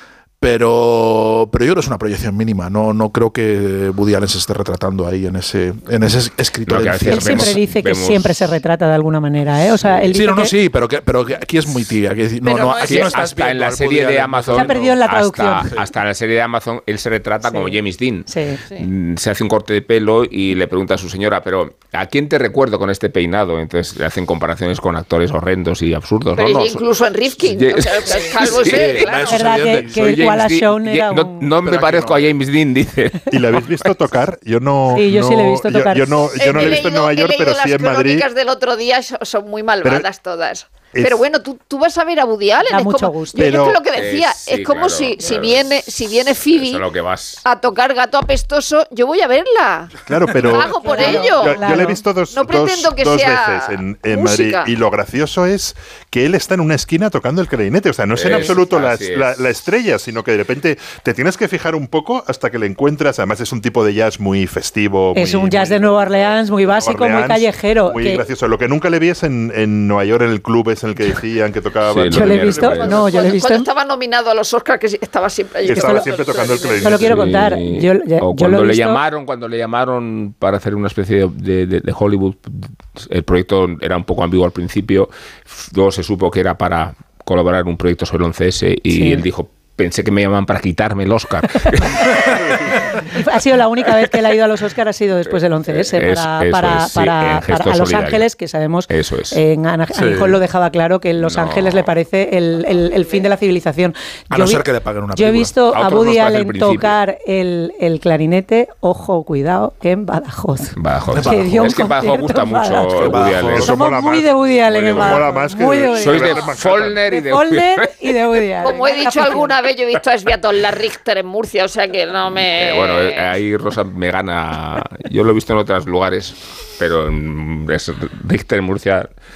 Pero, pero yo creo que es una proyección mínima. No, no creo que Woody Allen se esté retratando ahí en ese, en ese escritor. Él siempre vemos- dice que vemos- siempre se retrata de alguna manera, ¿eh? O sea, él Sí, no, no, que- sí, pero, que, pero que aquí es muy tibia. aquí es- no, Pero no, no es- aquí no estás hasta en la serie de. Amazon. Se ha perdido en la traducción. Hasta, hasta en la serie de Amazon, él se retrata Sí. como James Dean. Sí. Mm, Se hace un corte de pelo y le pregunta a su señora, pero ¿a quién te recuerdo con este peinado? Entonces le hacen comparaciones con actores horrendos y absurdos. Pero ¿no? No, incluso en Rifkin. Sí, o sea, calvo claro. Es verdad que, que James Dean. Era no, un... no me Pero parezco no. a James Dean, dice. ¿Y la habéis visto tocar? Yo no. Sí, yo sí no- la he visto yo- tocar. Yo, no, yo no He la he visto en Nueva he York, pero sí las en Madrid. crónicas del otro día son, son muy malvadas todas. Es- Pero bueno, tú, tú vas a ver a Woody Allen. Da es mucho como, gusto. yo- es Pero- que lo que decía, Eh, sí, es como claro, si, si claro, viene, es- si viene Phoebe es lo que vas. a tocar gato apestoso, yo voy a verla. Claro, pero. Pago por Claro. ello. Yo, yo la he visto dos, No dos- pretendo que dos sea veces en, en Madrid. Y lo gracioso es que él está en una esquina tocando el clarinete. O sea, no es en Es- absoluto la, es. la- la estrella, sino que de repente te tienes que fijar un poco hasta que le encuentras. Además, es un tipo de jazz muy festivo. Es muy- un jazz muy- de Nueva Orleans muy básico, muy Orleans, callejero. Muy que- gracioso. Lo que nunca le vi es en, en Nueva York, en el club ese en el que decían que tocaba. Sí, Yo le he visto- Cuando- no, yo le he visto Cuando estaba nominado a los Oscars, que sí, estaba siempre allí. Que estaba siempre tocando el clarinete. Solo quiero contar, yo- yo- o yo cuando lo he le visto- llamaron, cuando le llamaron para hacer una especie de, de- de- de Hollywood, el proyecto era un poco ambiguo al principio, luego se supo que era para colaborar en un proyecto sobre el 11S y Sí. él dijo, pensé que me llaman para quitarme el Oscar. Ha sido la única vez que él ha ido a los Oscars, ha sido después del 11S, Es- para, eso para, es, sí, para- para- a Los solidario. Ángeles, que sabemos, Eso es. en Ana- Sí. Lo dejaba claro, que en Los No. Ángeles le parece el, el- el fin de la civilización. A Yo no vi- ser que le paguen una Yo he visto A a, Woody el Allen principio. tocar el, el clarinete, ojo, cuidado, en Badajoz. Badajoz. Que dio un Es que en Badajoz gusta mucho Badajoz. Woody Badajoz. Allen. Eso Somos muy más. de Woody Allen en Badajoz, de- Sois. Follner y De Woody Allen. Como he dicho alguna vez, yo he visto a Esbiaton la Richter en Murcia, o sea que no me. Eh, bueno, eh, ahí Rosa me gana. Yo lo he visto en otros lugares, pero en Richter en Murcia,